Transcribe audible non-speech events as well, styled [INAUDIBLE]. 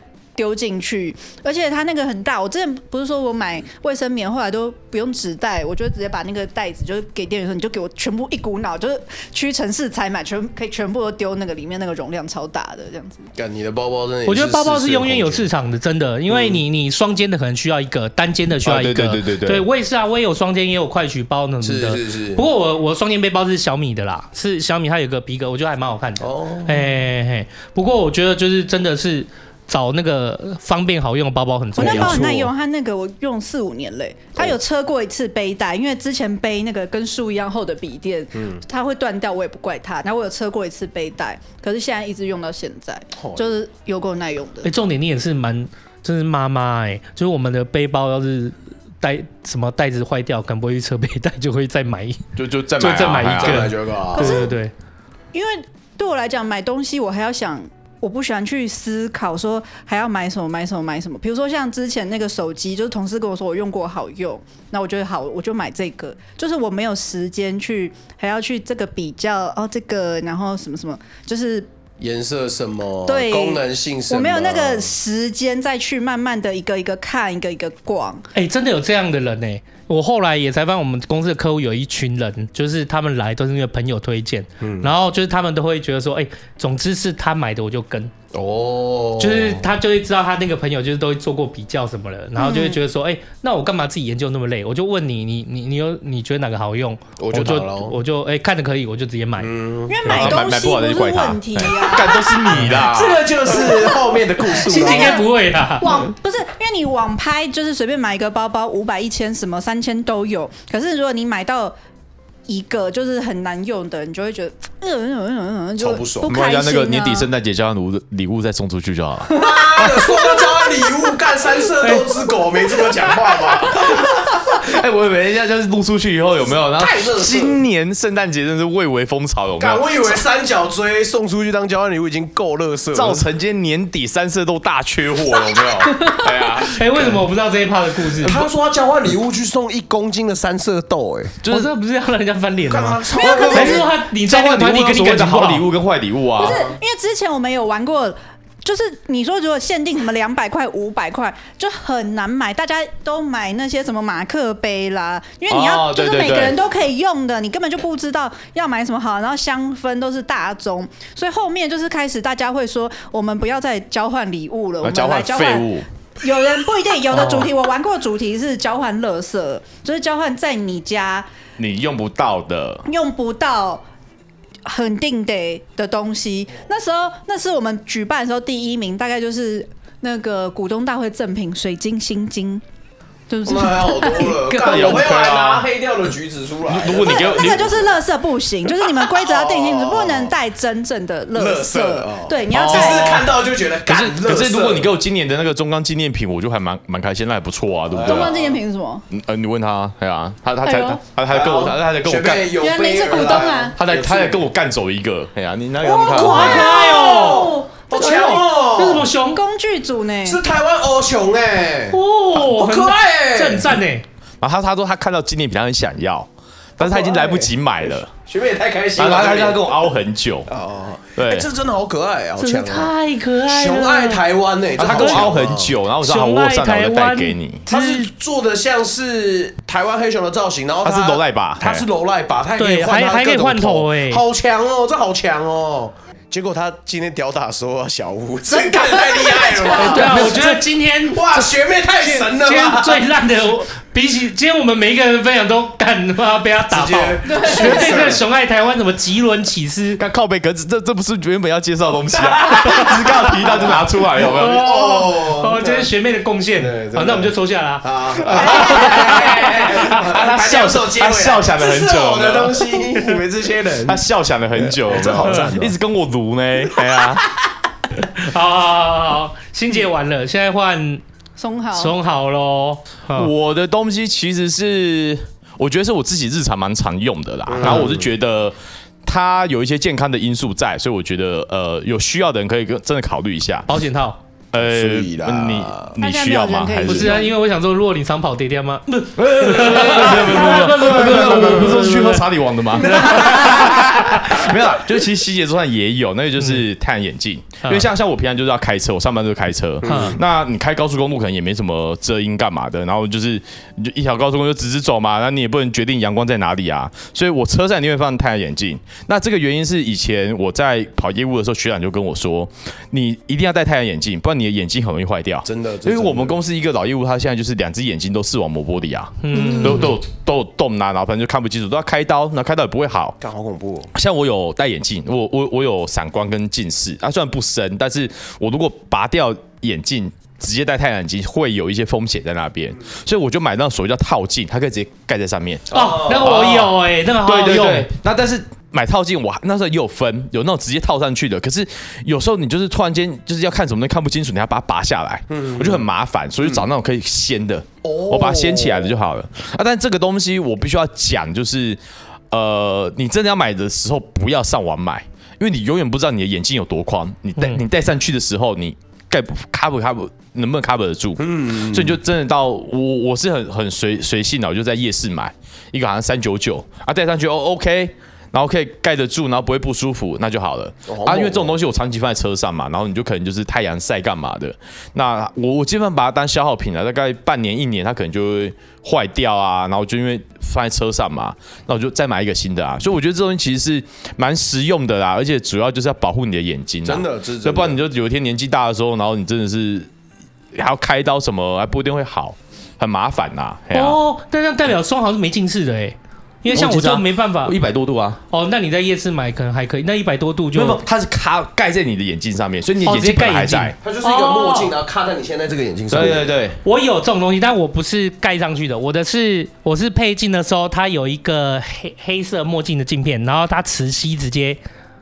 丢进去。而且它那个很大，我之前不是说我买卫生棉，后来都不用纸袋，我就直接把那个袋子就是给店员说，你就给我全部一股脑，就是屈臣氏采买，全可以全部都丢那个里面，那个容量超大的这样子。干你的包包真的也是我觉得包包是永远有四市场的，真的，因为你你双肩的可能需要一个，单肩的需要一个，啊对对对对对对我也是啊，我也有双肩，也有快取包什么四的个空间。是是是不。过我我双肩背包是小米的啦，是小米，它有个皮革，我觉得还蛮好看的。哦嘿嘿嘿，不过我觉得就是真的是找那个方便好用的包包很我重哦那要包。很耐用，它那个我用四五年嘞，它有车过一次背带，因为之前背那个跟树一样厚的笔电，它会断掉，我也不怪它。然后我有车过一次背带，可是现在一直用到现在，就是有够耐用哎、的。重点你也是蛮，真是妈妈哎，就是我们的背包要是带什么袋子坏掉，可能不会去车背带，就会再买一。就就再啊哎就再买一个再来就个啊对对对，因为对我来讲，买东西我还要想。我不喜欢去思考说还要买什么买什么买什么，比如说像之前那个手机，就是同事跟我说我用过好用，那我觉得好我就买这个，就是我没有时间去还要去这个比较哦这个，然后什么什么，就是颜色什么？对功能性什么？我没有那个时间再去慢慢的一个一个看，一个一个逛。哎、真的有这样的人呢，我后来也才发现，我们公司的客户有一群人，就是他们来都是因为朋友推荐，然后就是他们都会觉得说，哎、总之是他买的我就跟，哦，就是他就会知道他那个朋友就是都会做过比较什么的，然后就会觉得说，哎、那我干嘛自己研究那么累？我就问你，你你你有你觉得哪个好用，我我就就拿咯我就哎、看着可以我就直接买。因为买买东嗯买西不好的就不怪是他，哎问题啊。干都是你啦，这个就是后面的故事心 [LAUGHS] 情应了。该不会啦，网不是，因为你网拍就是随便买一个包包，五百、一千什么三千都有。可是如果你买到一个就是很难用的，你就会觉得，嗯嗯嗯嗯嗯，就超不爽我们开心、要啊。那个年底圣诞节交换礼物礼物再送出去就好了。妈的，说要交换礼物，干三色豆之狗，没这么讲话吧？哎、我以为人家就是录出去以后有没有？然后太热了今年圣诞节真是蔚为风潮，有没干，有？我以为三角锥送出去当交换礼物已经够乐色了，造成今天年底三色都大缺货，有没 [LAUGHS] 有？对啊，哎、为什么我不知道这一趴的故事？他说他交换礼物去送一公斤的三色豆、哎，就是、这不是要让人家翻脸的干嘛吗？超没有可是还是说他你交在那换个团礼体跟你物所谓感的情好好礼物跟坏礼物啊不，是，因为之前我们有玩过，就是你说如果限定什么两百块、五百块，就很难买，大家都买那些什么马克杯啦，因为你要、哦就是对对每个对人都可以用的，你根本就不知道要买什么好，然后香氛都是大宗，所以后面就是开始大家会说，我们不要再交换礼物了，要我呃们交来换交废换。物。哦有人不一定，有的主题我玩过，主题是交换垃圾，就是交换在你家你用不到的，用不到很定得的东西。那时候，那是我们举办的时候第一名，大概就是那个股东大会赠品水晶心经，对不对？那还好多了。干，也我朋友 OK 啊还拿黑掉的橘子出来，如果你给我， [LAUGHS] 那个就你是垃圾不行，就是你们规则要定性，哦你不能带真正的垃垃圾圾。哦对，你要只是带。看到就觉得可干。是可垃是圾如果你给我今年的那个中钢纪念品，我就还蛮蛮开心，那还不错啊，对不东对方？纪念品是什么？嗯呃，你问他，哎呀，他他才哎呦他他才跟我他他才跟我学干，妹有原来你是股东啊他才他才跟我我干走一个，哎呀，你那个他们好可看，爱哦、哦，好强哦，这是什么熊？工具组呢？是台湾欧熊哎，哦，好可爱欸这很赞哎！然后他他说他看到纪念品他很想要，但是他已经来不及买了，学妹也太开心然后了，他他这他边跟我凹很久，哦，哎，对，这真的好可爱，好真强是啊！太可爱了，熊爱台湾哎，然后他这跟我凹好强啊很。久，然后我说好，熊我爱有上来台我再带湾给你。他是做的像是台湾黑熊的造型，然后它是柔赖吧哎它是柔赖吧，它也可以对换它还还可以各种换头欸好强哦，这好强哦！结果他今天屌打说小 [LAUGHS] 吴，真敢太厉害 [LAUGHS] 了对吧！啊，我觉得今天哇，学妹太神了今天吧！最烂的，我比起今天我们每一个人分享都干他妈被他打爆，直接绝对在熊爱台湾什么吉伦起司，看靠背格子，这这不是原本要介绍的东西啊， [LAUGHS] 只是刚好提到就拿出来，有没有？哦哦，这是学妹的贡献对真。的好，那我们就抽下啦。啊！他他笑他笑想了很久这是我的东西，你们这些 [LAUGHS] 人他笑想了很久，这好赞哦一直跟我撸呢。哎呀，好好好好好，心结完了，现在换松好。松好喽。啊嗯我的东西其实是，我觉得是我自己日常蛮常用的啦。嗯然后我是觉得。它有一些健康的因素在，所以我觉得呃，有需要的人可以跟真的考虑一下。保险套呃，所以啦你你需要吗？大家没有人可以还不是啊，因为我想说，如果你长跑跌掉吗？我不是说去喝查理王的吗？没有啦，就是其实细节桌上也有，那个就是太阳眼镜，因为像像我平常就是要开车，我上班就是开车嗯，那你开高速公路可能也没什么遮阴干嘛的，然后就是你就一条高速公路就直直走嘛，那你也不能决定阳光在哪里啊，所以我车上一定会放太阳眼镜。那这个原因是以前我在跑业务的时候，学长就跟我说，你一定要戴太阳眼镜，不然你的眼睛很容易坏掉。真的因为我们公司一个老业务，他现在就是两只眼睛都视网膜玻璃啊，都都有都有洞啊，然后反正就看不清楚，都要开刀，那开刀也不会好。干好恐怖哦！像我有戴眼镜，我我我有散光跟近视，啊虽然不深，但是我如果拔掉眼镜。直接戴太阳眼镜会有一些风险在那边，所以我就买那种所谓叫套镜，它可以直接盖在上面。哦，那个我有哎，那个好对好对用对。，那但是买套镜我那时候也有分，有那种直接套上去的，可是有时候你就是突然间就是要看什么东西看不清楚，你要把它拔下来，我就很麻烦，所以就找那种可以掀的，我把它掀起来的就好了。啊，但这个东西我必须要讲，就是呃，你真的要买的时候不要上网买，因为你永远不知道你的眼镜有多宽，你戴、嗯你戴上去的时候你。盖不 cover cover 能不能 cover 得住？嗯，所以你就真的到我我是很很随随性的，我就在夜市买一个好像三九九啊，戴上去哦 OK，然后可以盖得住，然后不会不舒服，那就好了、好啊。猛因为这种哦东西我长期放在车上嘛，然后你就可能就是太阳晒干嘛的。那我我基本上把它当消耗品了，大概半年一年它可能就会坏掉啊，然后就因为放在车上嘛，那我就再买一个新的啊。所以我觉得这东西其实是蛮实用的啦，而且主要就是要保护你的眼睛啊，真的这是真的要不然你就有一天年纪大的时候，然后你真的是还要开刀什么，还不一定会好，很麻烦呐、嘿啊。哦，那这样代表双好是没近视的哎，因为像我我知道就没办法一百多度啊，哦。那你在夜市买可能还可以，那一百多度没就有，没有它是卡盖在你的眼镜上面，所以你的哦眼镜直接本盖来还眼镜在。它就是一个墨哦镜，然后卡在你现在这个眼睛上对面。对对，我有这种东西，但我不是盖上去的，我的是我是配镜的时候，它有一个黑黑色墨镜的镜片，然后它磁吸直接